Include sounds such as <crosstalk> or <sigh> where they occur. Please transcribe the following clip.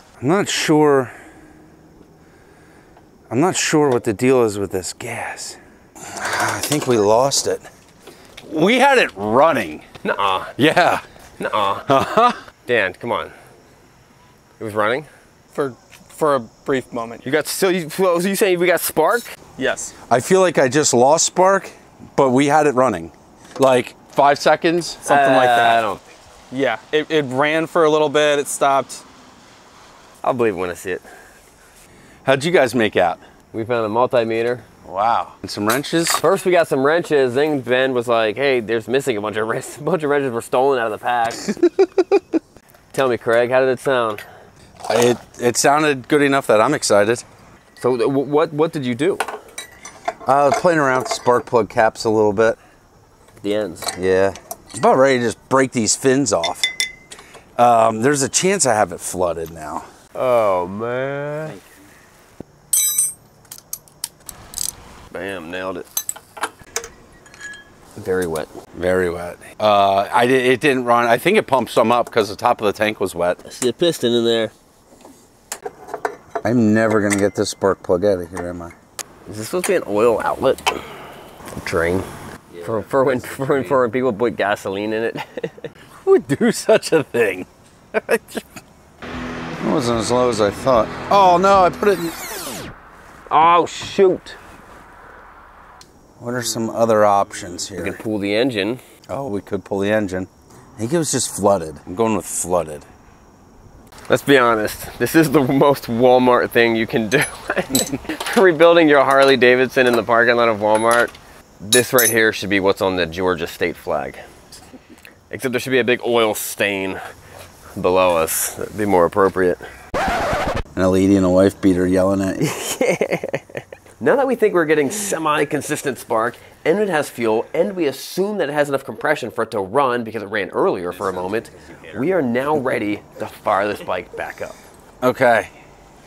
I'm not sure. I'm not sure what the deal is with this gas. I think we lost it. We had it running. Nuh-uh. Yeah. Nuh-uh. Uh-huh. Dan, come on. It was running? For for a brief moment. You got still you, so you saying we got spark? Yes. I feel like I just lost spark, but we had it running. Like five seconds. Something like Uh, that. I don't Yeah. It, it ran for a little bit. It stopped. I'll believe it when I see it. How'd you guys make out? We found a multimeter. Wow. And some wrenches. First we got some wrenches, then Ben was like, hey, there's missing a bunch of wrenches. <laughs> A bunch of wrenches were stolen out of the pack. <laughs> Tell me, Craig, how did it sound? It it sounded good enough that I'm excited. So what what did you do? I was playing around with spark plug caps a little bit. The ends. Yeah. I'm about ready to just break these fins off. Um, there's a chance I have it flooded now. Oh man. Bam, nailed it. Very wet. Very wet. Uh, I did, it didn't run. I think it pumped some up because the top of the tank was wet. I see a piston in there. I'm never gonna get this spark plug out of here, am I? Is this supposed to be an oil outlet? Drain. For, for when for when, for when people put gasoline in it. <laughs> Who would do such a thing? <laughs> it wasn't as low as I thought. Oh no, I put it in. oh shoot! What are some other options here? We can pull the engine. Oh, we could pull the engine. I think it was just flooded. I'm going with flooded. Let's be honest. This is the most Walmart thing you can do. <laughs> Rebuilding your Harley Davidson in the parking lot of Walmart. This right here should be what's on the Georgia state flag. Except there should be a big oil stain below us. That'd be more appropriate. And a lady and a wife beater yelling at you. <laughs> Now that we think we're getting semi-consistent spark, and it has fuel, and we assume that it has enough compression for it to run because it ran earlier for a moment, we are now ready to fire this bike back up. Okay.